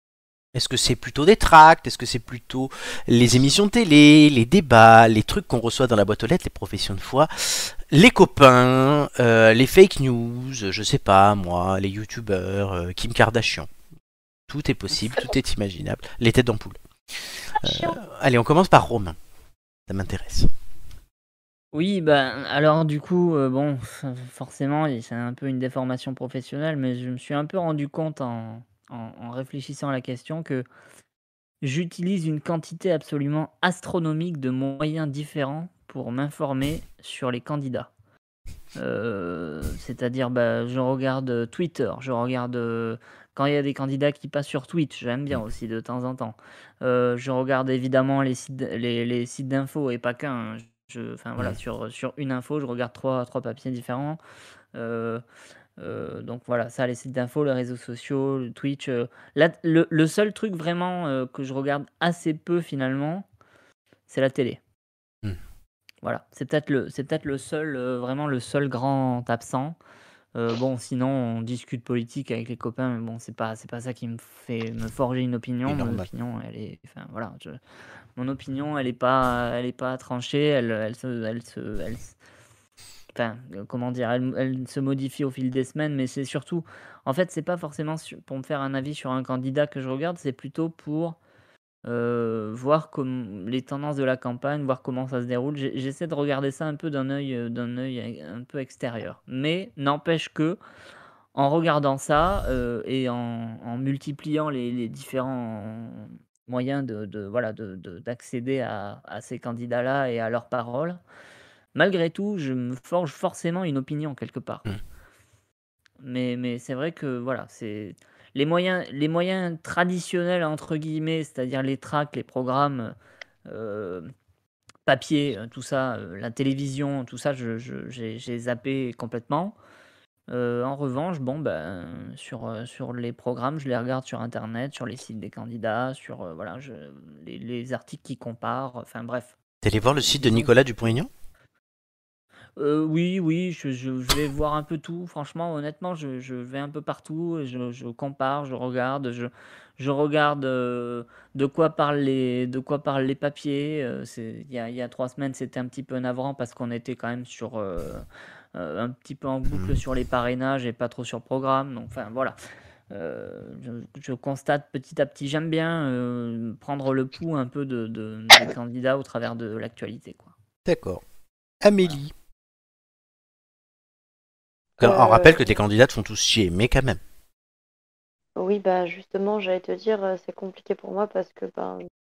Est-ce que c'est plutôt des tracts Est-ce que c'est plutôt les émissions de télé, les débats, les trucs qu'on reçoit dans la boîte aux lettres, les professions de foi, les copains, euh, les fake news, je sais pas moi, les youtubeurs, euh, Kim Kardashian. Tout est possible, tout est imaginable. Les têtes d'ampoule. Euh, allez, on commence par Romain. Ça m'intéresse. Oui, ben alors du coup, euh, bon, forcément, c'est un peu une déformation professionnelle, mais je me suis un peu rendu compte en, en, en réfléchissant à la question que j'utilise une quantité absolument astronomique de moyens différents pour m'informer sur les candidats. Euh, C'est-à-dire, bah, je regarde Twitter, je regarde euh, quand il y a des candidats qui passent sur Twitch, j'aime bien aussi de temps en temps. Euh, je regarde évidemment les sites, les, les sites d'infos et pas qu'un. Enfin voilà, ouais. sur, sur une info, je regarde trois, trois papiers différents. Euh, donc voilà, ça, les sites d'infos, les réseaux sociaux, le Twitch. Euh, la, le, le, seul truc vraiment euh, que je regarde assez peu finalement, c'est la télé. Mmh. Voilà, c'est peut-être le, c'est peut-être le seul, euh, vraiment le seul grand absent. Euh, bon, sinon, on discute politique avec les copains, mais bon, c'est pas, c'est pas ça qui me fait me forger une opinion. Mon normal. opinion, elle est, enfin voilà, je, mon opinion, elle est pas, elle est pas tranchée, elle, elle se, elle se, elle, enfin, euh, comment dire, elle, elle, se modifie au fil des semaines, mais c'est surtout, en fait, c'est pas forcément pour me faire un avis sur un candidat que je regarde, c'est plutôt pour euh, voir comme les tendances de la campagne, voir comment ça se déroule. J'essaie de regarder ça un peu d'un œil, euh, d'un œil un peu extérieur, mais n'empêche que en regardant ça euh, et en, en multipliant les, les, différents moyens de, de voilà d'accéder de, de, à, à, ces candidats-là et à leurs paroles malgré tout, je me forge forcément une opinion quelque part. Mmh. Mais, mais c'est vrai que voilà, c'est les moyens, les moyens traditionnels entre guillemets, c'est-à-dire les tracts, les programmes, euh, papier, tout ça, euh, la télévision, tout ça, j'ai je, je, zappé complètement. Euh, en revanche, bon, ben, sur, sur les programmes, je les regarde sur Internet, sur les sites des candidats, sur euh, voilà, je, les, les, articles qui comparent, enfin bref. T'es allé voir le site de Nicolas Dupont-Aignan euh, oui, oui, je, je, je, vais voir un peu tout. Franchement, honnêtement, je, je vais un peu partout. Je, je compare, je regarde, je, regarde euh, de quoi parlent les, de quoi parlent les papiers. Il euh, y, a, y, a, trois semaines, c'était un petit peu navrant parce qu'on était quand même sur euh, un petit peu en boucle sur les parrainages et pas trop sur le programme. Donc, enfin, voilà. Euh, je, constate petit à petit, j'aime bien euh, prendre le pouls un peu de, de, des candidats au travers de l'actualité. quoi. D'accord. Amélie. Voilà. On euh... rappelle que les candidates sont tous chier, mais quand même. Oui, bah justement, j'allais te dire, c'est compliqué pour moi parce que bah,